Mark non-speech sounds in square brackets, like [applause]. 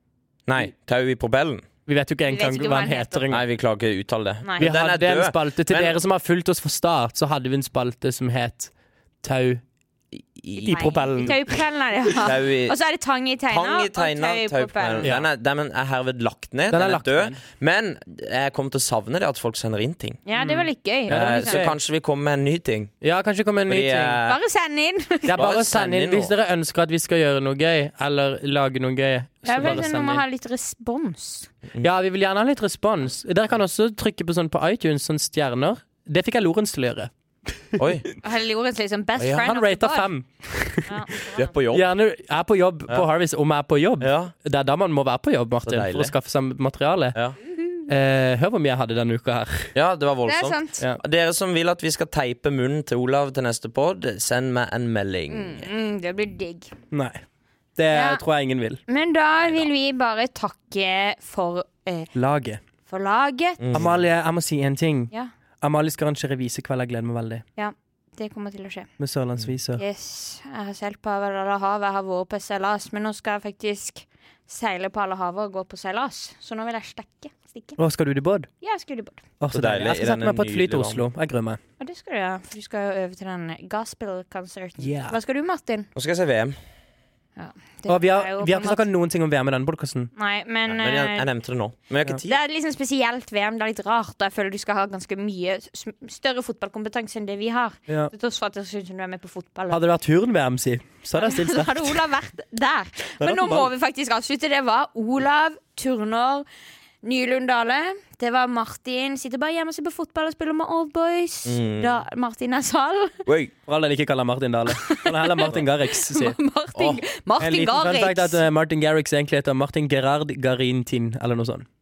Nei, tau i propellen. Vi vet jo ikke vet engang ikke hva han heter engang. Nei, vi klarer ikke å uttale det. Nei. Vi Men den er hadde en død. spalte til Men- dere som har fulgt oss fra start, så hadde vi en spalte som het Tau i Nei. propellen. Tau i propellen er det, ja. Tau i Og så er det tang i teina Tang i og teina, tau i tau i propellen. propellen. Ja. Den er, den er herved lagt ned. Den Den er er, lagt ned. død. Men jeg kommer til å savne det at folk sender inn ting. Ja, det var litt gøy. Mm. Ja, det var Eh, litt så gøy. kanskje vi kommer med en ny ting. Ja, kanskje det kommer en ny Fordi, ting. eh, Bare send inn! Det er bare å bare sende send inn inn hvis dere ønsker at vi skal gjøre noe gøy, eller lage noe gøy. Så Jeg vil bare Vi send må ha inn. litt respons. Ja, vi vil gjerne ha litt respons. Dere kan også trykke på sånn på iTunes, sånn stjerner. Det fikk jeg Lorentz til å gjøre. Oi, Helle Lorentz liksom best Ja, friend Han rata fem. du er på jobb. Gjerne er på jobb på Harvis om jeg er på jobb. Ja. Det er da man må være på jobb, Martin, deilig. for å skaffe seg materiale. Ja. Eh, hør hvor mye jeg hadde denne uka her. ja, det var Det er voldsomt. sant. Ja. Dere som vil at vi skal teipe munnen til Olav til neste pod, send meg en melding. Mm, det blir digg. Nei. Det Ja. tror jeg ingen vil. Men da vil vi bare takke for, eh, Laget. for laget. Amalie, jeg må si en ting. Ja, Amalie skal arrangere visekveld. Jeg gleder meg veldig. ja, det kommer til å skje. Med sørlandsviser. Yes, jeg har seilt på Valhalla havet, jeg har vært på seilas, men nå skal jeg faktisk seiler på alle havet og går på seilas. Så nå vil jeg stekke. stikke. Å, skal du ut i båt? Ja, jeg skulle i båt. Å, så Så deilig. deilig. Jeg skal I sette denne meg på et fly til nydelige Oslo. Jeg gruer meg. Og det skal du gjøre. for Du skal jo øve til den gospel-konserten. Yeah. Hva skal du, Martin? Nå skal jeg se VM. Det Og vi har, er jo vi har på en ikke snakka noen ting om VM i denne podkasten. måte- Nei, men, Men jeg, jeg eh, nevnte det nå. Men jeg har ikke det tid. er liksom spesielt VM. Det er litt rart. og Jeg føler du skal ha ganske mye s- større fotballkompetanse enn det vi har. Ja. Til tross for at jeg syns du er med på fotball. Hadde det vært turn-VM, si, så hadde jeg stilt Så sterkt. hadde Olav vært der. Men nå på må ball. vi faktisk avslutte. Det var Olav, Turner, Nylund Dale. Det var Martin. Sitter bare hjemme og ser på fotball og spiller med Old Boys. Mm. Da Martin er sal. Oi, For all del ikke kaller Martin Dale. Han er heller Martin Garrix, si. [laughs] Martin, En Martin liten fun fact er at Garrix. eh, Martin Garrix egentlig heter Martin Gerard Garintin, eller noe sånn.